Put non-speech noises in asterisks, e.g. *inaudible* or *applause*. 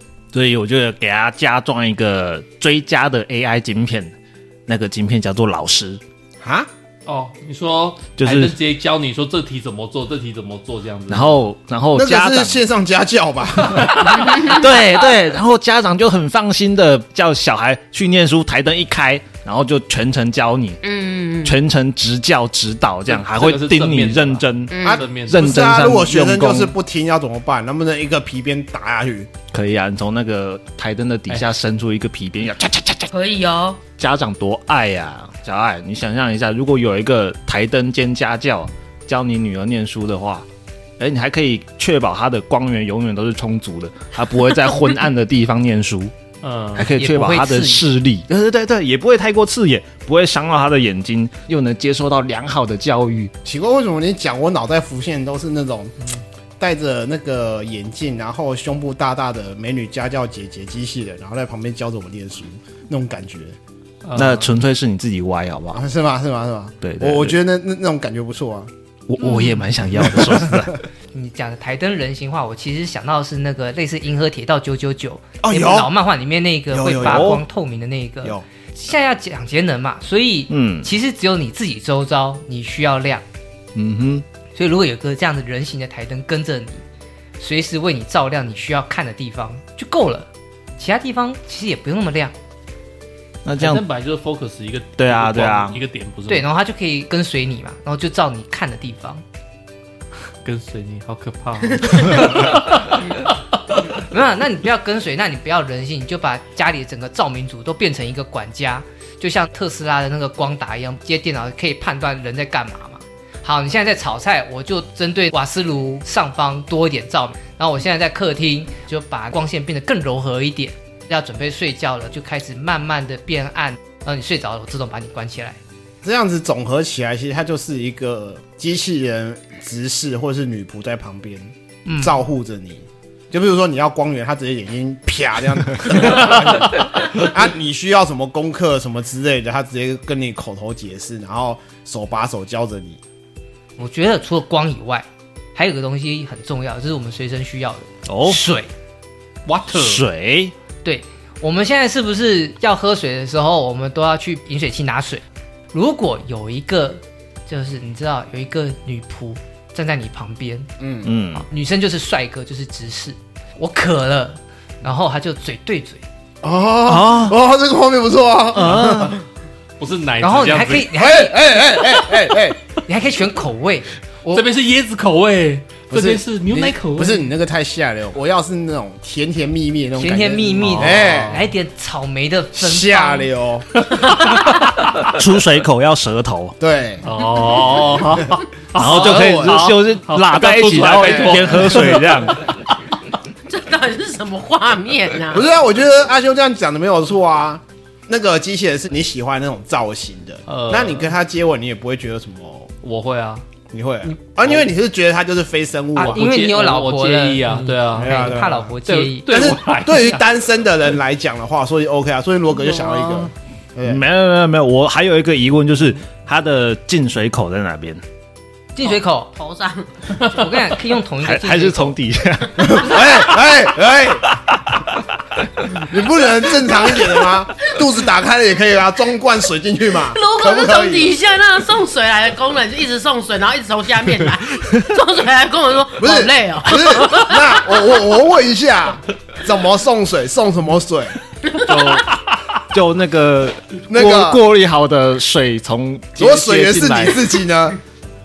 所以我觉得给它加装一个追加的 AI 晶片，那个晶片叫做老师，啊，哦，你说就是台灯直接教你说这题怎么做，这题怎么做这样子，然后然后那家个是长线上家教吧？ *laughs* 对对，然后家长就很放心的叫小孩去念书，台灯一开，然后就全程教你，嗯，全程执教指导，这样这还会这个是盯正你面的吧认真，嗯啊正面 *laughs* 认不真是啊，上如果学生用功就是不听，要怎么办？能不能一个皮鞭打下去？可以啊，你从那个台灯的底哎下伸出一个皮鞭，要嚓嚓嚓嚓，可以哦。 *laughs* 家长多爱呀、小爱，你想象一下，如果有一个台灯兼家教教你女儿念书的话，哎，你还可以确保她的光源永远都是充足的，她不会在昏暗的地方念书，嗯还可以确保她的视力，对对对对，也不会太过刺眼，不会伤到她的眼睛，又能接受到良好的教育。奇怪，为什么你讲我脑袋浮现都是那种嗯戴着那个眼镜，然后胸部大大的美女家教姐姐机器人，然后在旁边教着我念书那种感觉嗯那纯粹是你自己歪，好不好？啊？是吗？是吗？是吗？对对我我对觉得那那那种感觉不错啊。我嗯我也蛮想要的，说实在，你讲的台灯人形化，我其实想到的是那个类似《银河铁道九九九》那哦部有老漫画里面那个有会有发有光透明的那个。有现在要讲节能嘛，所以嗯其实只有你自己周遭你需要亮，嗯哼，所以如果有个这样的人形的台灯跟着你，随时为你照亮你需要看的地方就够了，其他地方其实也不用那么亮。那这台样灯本来就是 focus 一个，对啊一个光对啊一个点不是吗对，然后它就可以跟随你嘛，然后就照你看的地方。跟随你，好可 *laughs* 怕哦，没有，那你不要跟随，那你不要人性，你就把家里整个照明组都变成一个管家，就像特斯拉的那个光达一样，接电脑可以判断人在干嘛嘛。好，你现在在炒菜，我就针对瓦斯炉上方多一点照明，然后我现在在客厅就把光线变得更柔和一点。要准备睡觉了，就开始慢慢的变暗，然后你睡着了，我自动把你关起来。这样子总合起来，其实它就是一个机器人执事或者是女仆在旁边、嗯照护着你。就比如说你要光源，它直接眼睛啪 *laughs* 这样啊，你需要什么功课什么之类的，它直接跟你口头解释，然后手把手教着你。我觉得除了光以外，还有个东西很重要，这是我们随身需要的哦，水。 water 水对，我们现在是不是要喝水的时候，我们都要去饮水机拿水？如果有一个，就是你知道有一个女仆站在你旁边，嗯，嗯，女生就是帅哥，就是直视，我渴了，然后她就嘴对嘴，哦啊，哦，这个画面不错啊。不是奶子然后这你样还子可以，你还哎哎哎哎哎哎，你还可以选口味，我这边是椰子口味，不这是边是牛奶口味，不是你那个太吓人了，我要是那种甜甜蜜蜜的那种甜甜蜜蜜哦的，哎来一点草莓的芬芳下，流，出水口要舌头。 *laughs* 对， *laughs* 哦，好好然后就可以好就是好拉在一起，好然后拜托边喝水这样。这到底是什么画面呐、不是啊，我觉得阿修这样讲的没有错啊。那个机器人是你喜欢那种造型的，呃那你跟他接吻，你也不会觉得什么，我会啊，你会啊？因为你是觉得他就是非生物啊嘛。因为你有老我婆了介意啊，嗯对啊没，有哎对啊怕老婆介对意。对但是我来对于讲单身的人来讲的话，所以 OK 啊，所以罗格就想到一个， *laughs* 对没有没有没有，我还有一个疑问就是它的进水口在哪边？进水口，头上我跟你讲，可以用同一个还 *laughs* 进水口，还是从底下？哎哎哎哎， *laughs* 你不能正常一点的吗？肚子打开了也可以啊，装灌水进去嘛。如果可不是可从底以？下那个送水来的工人就一直送水，然后一直从下面 *laughs* 来送水来，工人说不是好累哦，不是，那我我我问一下，怎么送水？送什么水？就那个那个过过滤好的水从如果水源接是进来你自己呢？